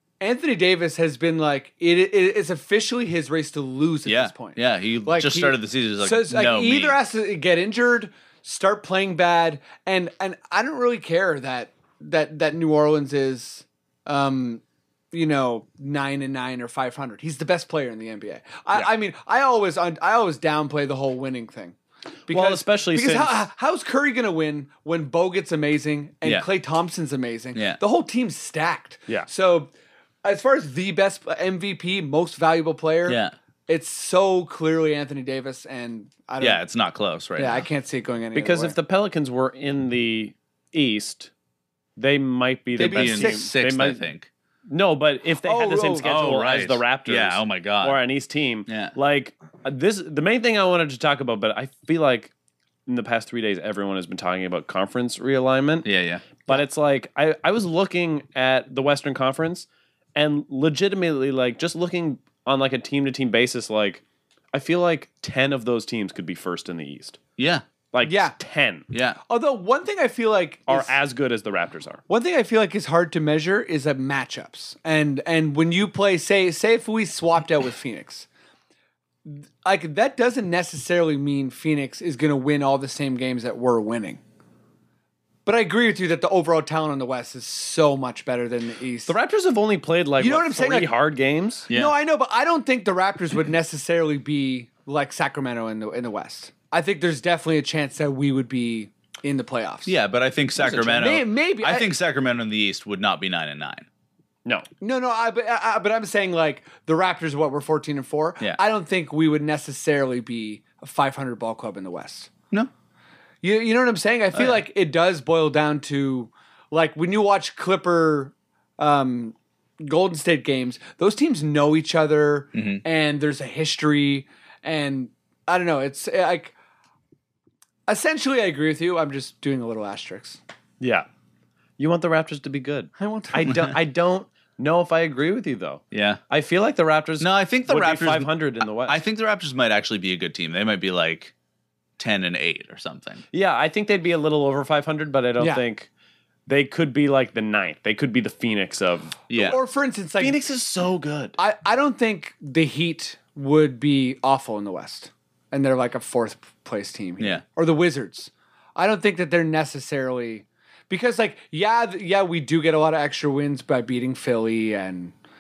Anthony Davis has been like it, it. It's officially his race to lose at yeah. this point. Yeah. He Like, just he- started the season. He's like, so it's like no, he either me. has to get injured, start playing bad, and and I don't really care that that that New Orleans is, um, you know, nine and nine or five hundred. He's the best player in the NBA. I, I mean, I always I always downplay the whole winning thing. Because, especially because since- how, how's Curry gonna win when Bo gets amazing and Yeah. Clay Thompson's amazing? Yeah. The whole team's stacked. Yeah. So, as far as the best MVP, most valuable player, Yeah. it's so clearly Anthony Davis, and I don't. Yeah. It's not close right yeah, now. I can't see it going any. because other if the Pelicans were in the East, they might be the They'd be best Being in team. sixth, sixth, they I might, think. No, but if they had the Oh, same oh, schedule oh, right. as the Raptors, Yeah, oh my God. or an East team, Yeah. like uh, this. The main thing I wanted to talk about, but I feel like in the past three days, everyone has been talking about conference realignment. Yeah. Yeah. But it's like I, I was looking at the Western Conference and legitimately like just looking on like a team to team basis, like I feel like ten of those teams could be first in the East. Yeah. Like Yeah. ten Yeah. way. although one thing I feel like are is- as good as the Raptors are. one thing I feel like is hard to measure is uh, matchups, and and when you play, say say if we swapped out with Phoenix, like that doesn't necessarily mean Phoenix is going to win all the same games that we're winning. But I agree with you that the overall talent on the West is so much better than the East. The Raptors have only played like You know what, what I'm three saying? Like- hard games. Yeah. No, I know, but I don't think the Raptors would necessarily be like Sacramento in the in the West. I think there's definitely a chance that we would be in the playoffs. Yeah, but I think Sacramento. May- maybe, I, I- think Sacramento in the East would not be nine and nine. No, No, no, I, but I, I- but I'm saying like the Raptors, what we're 14 and four. Yeah. I don't think we would necessarily be a 500 ball club in the West. No. You you know what I'm saying? I feel like it does boil down to like when you watch Clipper um Golden State games, those teams know each other and there's a history and I don't know, it's uh, like essentially I agree with you. I'm just doing a little asterisk. yeah. You want the Raptors to be good. I want to I don't. I don't know if I agree with you though. Yeah. I feel like the Raptors. No, I think the would be Raptors- 500 in the West. I think the Raptors might actually be a good team. They might be like ten and eight or something. Yeah, I think they'd be a little over 500, but I don't Yeah. think they could be like the ninth. They could be the Phoenix of. Yeah. Or for instance, like is so good. I, I don't think the Heat would be awful in the West, and they're like a fourth place team. Here. Yeah. Or the Wizards. I don't think that they're necessarily because like yeah th- yeah we do get a lot of extra wins by beating Philly and